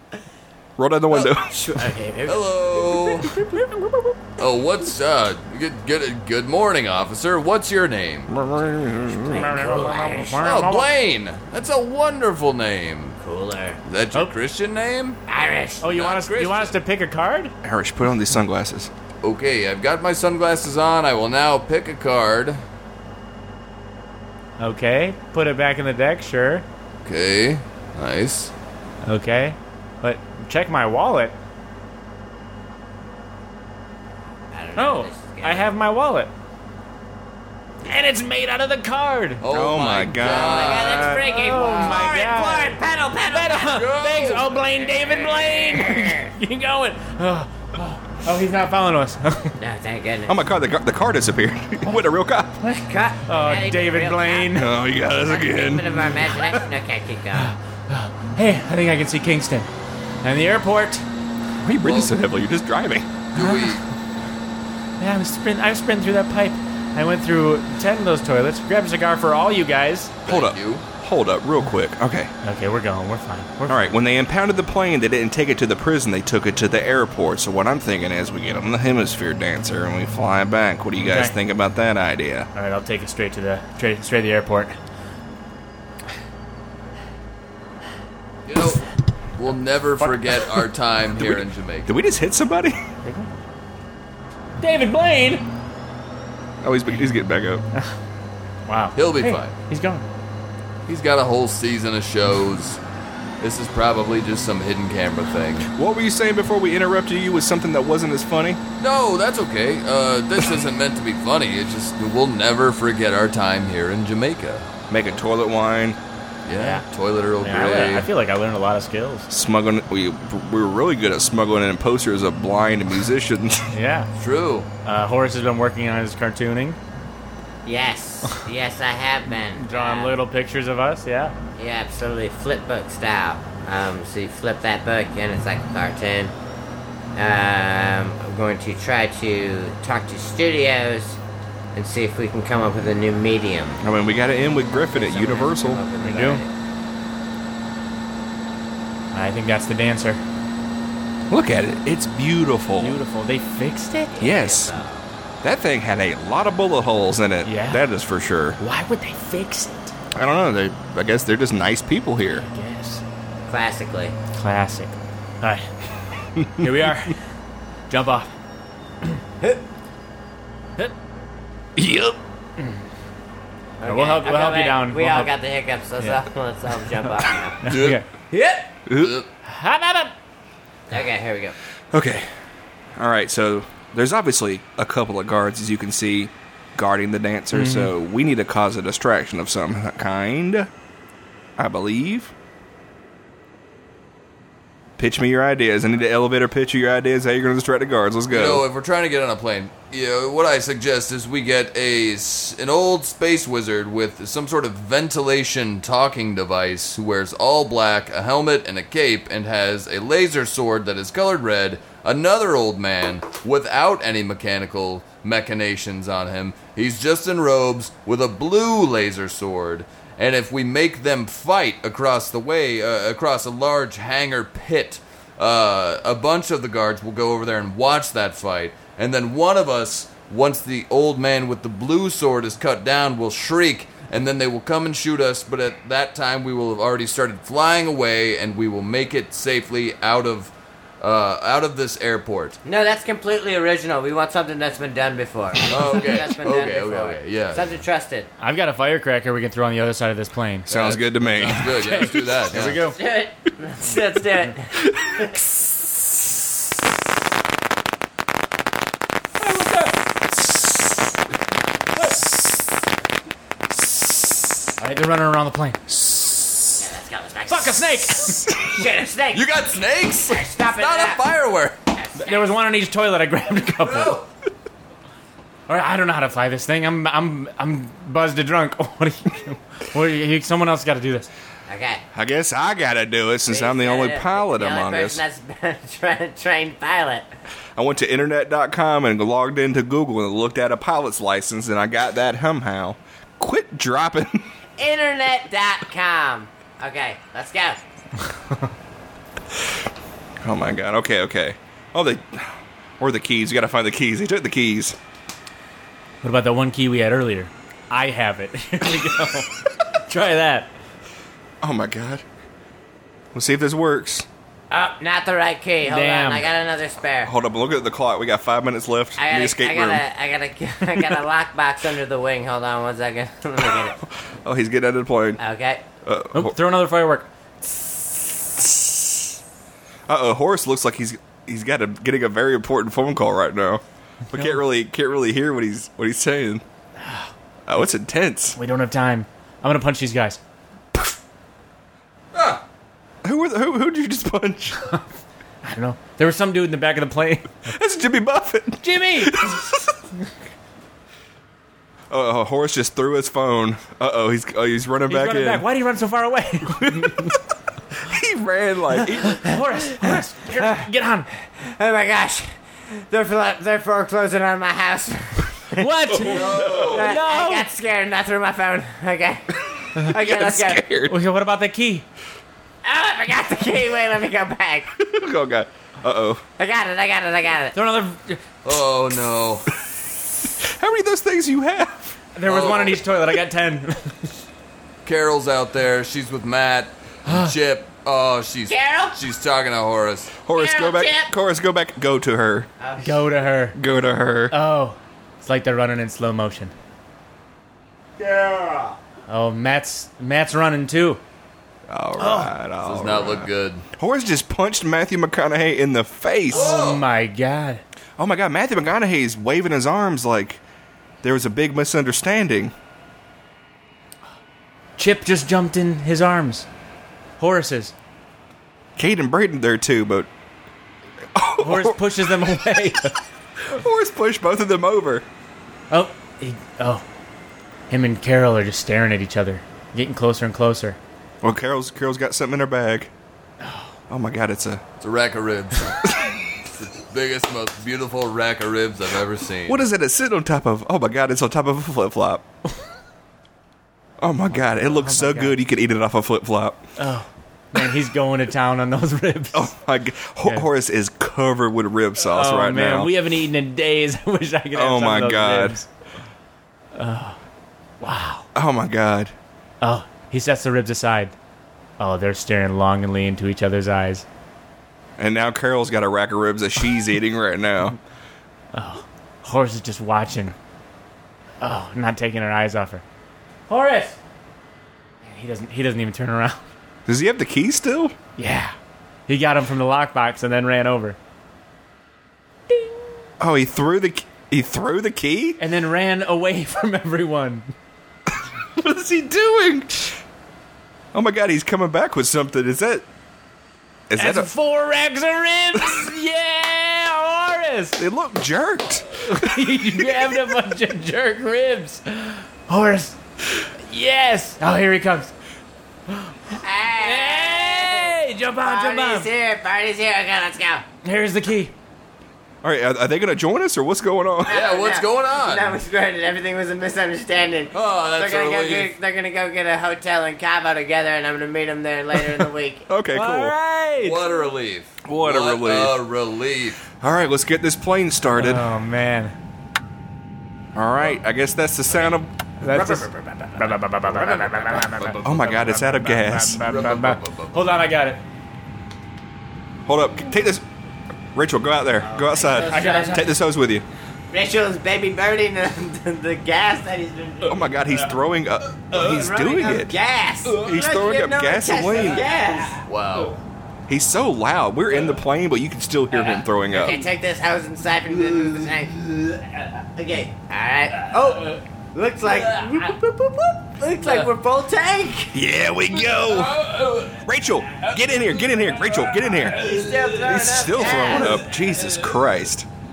roll down the window. Oh. Hello. oh, what's uh? Good, good, good morning, officer. What's your name? Oh, Blaine. That's a wonderful name. Cooler. Is that your Christian name? Irish. Oh, you want us? You want us to pick a card? Irish, put on these sunglasses. Okay, I've got my sunglasses on. I will now pick a card. Okay. Put it back in the deck. Sure. Okay, nice. Okay. But check my wallet. I don't know Oh, where this is going. I have my wallet. And it's made out of the card. Oh, Oh my Oh my God. god, that's freaking. Oh my Forward, God. forward, pedal, pedal, pedal. Thanks. Oh, Blaine, David, Blaine. you going? Oh, oh, he's not following us. No, thank goodness. Oh my god, the, gu- the car disappeared. With a real cop. God. Oh, Hey, David real Blaine. Oh, you got us A bit again. of our imagination. Okay, keep going. Hey, I think I can see Kingston. And the airport. Why are you breathing so heavily? You're just driving. Do we? Yeah, I'm sprint. I've sprinted through that pipe. I went through ten of those toilets. Grab a cigar for all you guys. Hold up. Thank you. Hold up, real quick. Okay. Okay, we're going. We're fine. We're All right, when they impounded the plane, they didn't take it to the prison. They took it to the airport. So what I'm thinking is we get on the hemisphere dancer and we fly back. What do you guys Okay. think about that idea? All right, I'll take it straight to the straight, straight to the airport. You know, we'll never forget our time here in Jamaica. Did we just hit somebody? David Blaine. Oh, he's, he's getting back up. Wow. He'll be Hey, fine. He's gone. He's got a whole season of shows. This is probably just some hidden camera thing. What were you saying before we interrupted you with something that wasn't as funny? No, that's okay. Uh, this isn't meant to be funny. It's just we'll never forget our time here in Jamaica. Making toilet wine, Yeah, Yeah. toilet Earl Man, I learned- Grey. I, feel like I learned a lot of skills. smuggling. We, we were really good at smuggling in posters of blind musicians. Yeah. True. Uh, Horace has been working on his cartooning, Yes, yes, I have been. drawing Uh, little pictures of us. Yeah. Yeah, absolutely. Flip book style. Um, so you flip that book and it's like a cartoon. Um, I'm going to try to talk to studios and see if we can come up with a new medium. I mean, we got to end with Griffin at Someone Universal. has to come up with We an do. idea. I think that's the dancer. Look at it. It's Oh. beautiful. Beautiful. They fixed it. Yes. That thing had a lot of bullet holes in it. Yeah. That is for sure. Why would they fix it? I don't know. They, I guess they're just nice people here. Yes. Classically. Uh, Classic. All right. Here we are. Jump off. Hit. Yep. Okay, we'll help- I'll we'll go help you back. down. We We'll all help- got the hiccups, so let's, all, let's all jump off now. Okay. Hit. Uh, Hop, hop, hop. Okay, here we go. Okay. All right. So there's obviously a couple of guards, as you can see, guarding the dancer. Mm-hmm. So we need to cause a distraction of some kind, I believe. Pitch me your ideas. I need an elevator pitch of your ideas. How you're going to distract the guards? Let's You know, go. if we're trying to get on a plane, you know, what I suggest is we get a s- an old space wizard with some sort of ventilation talking device who wears all black, a helmet and a cape, and has a laser sword that is colored red. Another old man without any mechanical machinations on him. He's just in robes with a blue laser sword. And if we make them fight across the way, uh, across a large hangar pit, uh, a bunch of the guards will go over there and watch that fight, and then one of us, once the old man with the blue sword is cut down, will shriek, and then they will come and shoot us. But at that time, we will have already started flying away, and we will make it safely out of uh, out of this airport. No, that's completely original. We want something that's been done before. Oh, okay. That's been done Okay, before. okay, okay, yeah. Something trusted. I've got a firecracker we can throw on the other side of this plane. Sounds good to me. uh, Good, yeah, let's do that. Here yeah. we go. Do it. Let's, let's do it. I think they're running around the plane. Let's go. Let's Fuck a snake! Shit, a snake. You got snakes? It's Stop it. not a firework. there was one on each toilet. I grabbed a couple. No. All right, I don't know how to fly this thing. I'm I'm I'm buzzed to drunk. What do you? What do you someone else got to do this. Okay. I guess I got to do it since I'm the only pilot the only among us. person That's been a trained pilot. I went to internet.com and logged into Google and looked at a pilot's license and I got that somehow. Quit dropping. Internet.com. Okay, let's go. Oh my god. Okay, okay. Oh, they. Or the keys. You got to find the keys. They took the keys. What about that one key we had earlier? I have it. Here we go. Try that. Oh my god. Let's see if this works. Oh, not the right key. Hold Damn. on, I got another spare. Hold up. Look at the clock. We got five minutes left I in got, the a, escape I, room. got a, I got a, I got a lockbox under the wing. Hold on one second. Let me get it. Oh, he's getting out of the plane. Okay. Uh Oh, throw another firework. oh. Horace looks like he's he's got a getting a very important phone call right now. We can't really can't really hear what he's what he's saying. Oh, it's intense. We don't have time. I'm gonna punch these guys. Who were the, who who did you just punch? I don't know. There was some dude in the back of the plane. That's Jimmy Buffett. Jimmy. Oh, Horace just threw his phone. Uh oh, he's oh, he's running He's back running in. back. Why do you run so far away? He ran like he- Horace, Horace, here, get on. Oh my gosh. They're fl- they're foreclosing on my house. What? I- I Oh, No. got scared and I threw my phone. Okay. Okay, let's go. scared. Okay, what about the key? Oh, I forgot the key. Wait, let me go back. oh god. Uh oh. I got it. I got it. I got it. Throw another. Oh no. How many of those things you have? There was Oh. one in each toilet. I got ten. Carol's out there. She's with Matt, and Chip. Oh, she's Carol? she's talking to Horace. Horace, go Carol, back. Chip. Horace, go back. Go to her. Go to her. Go to her. Oh, it's like they're running in slow motion. Yeah. Oh, Matt's Matt's running too. all right. all Does not right. look good. Horace just punched Matthew McConaughey in the face. Oh my god. Oh my god, Matthew McConaughey is waving his arms like there was a big misunderstanding. Chip just jumped in his arms. Horace's. Kate and Braden there too, but Horace pushes them away. Horace pushed both of them over. oh, he, oh. Him and Carol are just staring at each other, getting closer and closer. Well, Carol's Carol's got something in her bag. Oh my god, it's a It's a rack of ribs. It's the biggest, most beautiful rack of ribs I've ever seen. What is it? It's sitting on top of. Oh my god! It's on top of a flip flop. oh my god! It looks so good. You could eat it off a flip flop. Man, he's going to town on those ribs. Oh my god! Ho- Yeah. Horace is covered with rib sauce Oh, right man, now. we haven't eaten in days. I wish I could have Oh, some my of those God. ribs. oh my god! Oh, he sets the ribs aside. Oh, they're staring longingly into each other's eyes. And now Carol's got a rack of ribs that she's eating right now. Horace is just watching. Oh, not taking her eyes off her. Horace. He doesn't. He doesn't even turn around. Does he have the key still? Yeah, he got him from the lockbox and then ran over, Oh, he threw the key- he threw the key. and then ran away from everyone. What is he doing? Oh my god! He's coming back with something. Is that? Is That's that? A, four racks of ribs. yeah, Horace. they look jerked. He grabbed a bunch of jerk ribs. Horace. Yes. Oh, here he comes. Hey, Hey, jump on, jump party's on. here. Party's here. Okay, let's go. Here's the key. All right, are, are they going to join us or what's going on? Yeah, what's No, going on? No, we squared it. Everything was a misunderstanding. Oh, they're that's a gonna go relief. get, they're gonna go get a hotel in Cabo together, and I'm gonna meet them there later in the week. Okay, cool. All right. What a relief. What a What relief. a relief. All right, let's get this plane started. Oh man. All right, I guess that's the sound of. That's just... Oh my God, it's out of gas. Hold on, I got it. Hold up, take this. Rachel, go out there. Go outside. I got outside. Take this hose with you. Rachel's baby birding the, the, the gas that he's been. Oh my God, he's throwing up. He's running doing up it. Gas. Look, throwing you up know it touched the gasoline. Gas. Wow. Oh. He's so loud. We're in the plane, but you can still hear him throwing up. Okay, take this hose and siphon it into the tank. Okay. All right. Oh, looks like whoop, whoop, whoop, whoop. looks like we're full tank. Yeah, we go. Rachel, get in here. Get in here. Rachel, get in here. He's still throwing He's up still gas. throwing up. Jesus Christ.